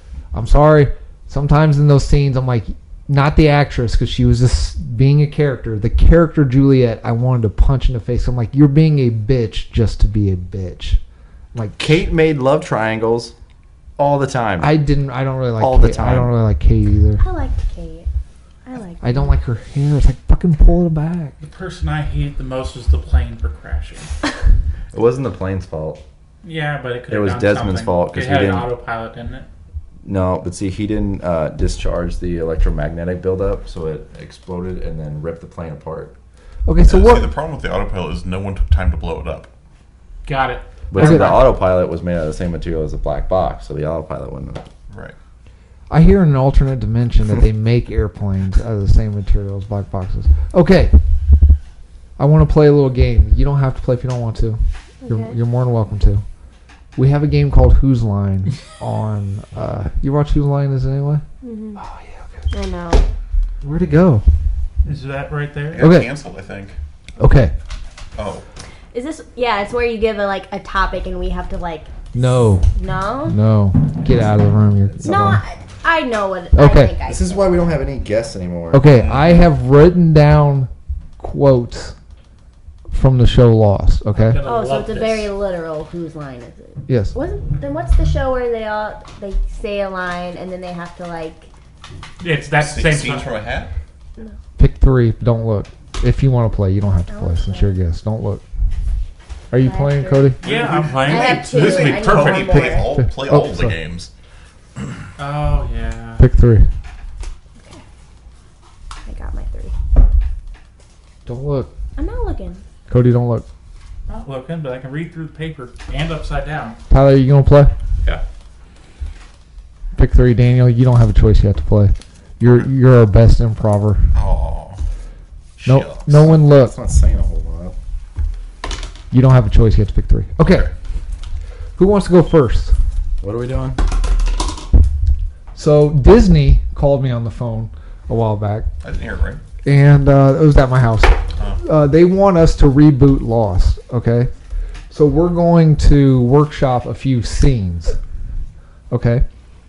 I'm sorry. Sometimes in those scenes, I'm like, not the actress because she was just being a character. The character Juliet, I wanted to punch in the face. I'm like, you're being a bitch just to be a bitch. Like Kate made love triangles all the time. I didn't. I don't really like All Kate. the I time. don't really like Kate either. I liked Kate. I liked I don't like her hair. It's like fucking pull it back. The person I hated the most was the plane for crashing. it wasn't the plane's fault. Yeah, but it could. It was Desmond's fault 'cause because he he had an didn't- autopilot in it. No, but see, he didn't uh, discharge the electromagnetic buildup, so it exploded and then ripped the plane apart. Okay, so See, what? the problem with the autopilot is no one took time to blow it up. Got it. But Okay. see, the autopilot was made out of the same material as the black box, so the autopilot wouldn't. Have. Right. I hear in an alternate dimension that they make airplanes out of the same materials, black boxes. Okay. I want to play a little game. You don't have to play if you don't want to. You're, Okay. you're more than welcome to. We have a game called Whose Line on. Uh, you watch Whose Line is it anyway? Oh, yeah, okay. Mm-hmm. I know. Where'd it go? Is that right there? It got Okay. canceled, I think. Okay. Oh. Is this yeah, it's where you give a like a topic and we have to like No. no? No. Get out of the room. You're No, I, I know what Okay. I think I This is why we don't have any guests anymore. Okay, I have written down quotes from the show Lost. Okay? Oh, so it's a very literal whose line is it? Yes. Wasn't then what's the show where they all they say a line and then they have to like It's that Same same scenes stuff. from a hat? Pick three. Don't look. If you want to play, you don't have to play since you're a guest. Don't look. Are you I playing, have Cody? Yeah, I'm I playing. have two. This I week, need Cody one more. played all, play all Oh, of the sorry. games. Oh yeah. Pick three. I got my three. Don't look. I'm not looking. Cody, don't look. Not looking, but I can read through the paper and upside down. Tyler, you gonna play? Yeah. Pick three. Daniel, you don't have a choice. You have to play. You're you're our best improver. Oh. No, no one look. That's not saying a whole lot. You don't have a choice. You have to pick three. Okay. Who wants to go first? What are we doing? So Disney called me on the phone a while back. I didn't hear it right. and uh, it was at my house. Uh, they want us to reboot Lost. Okay, so we're going to workshop a few scenes. Okay,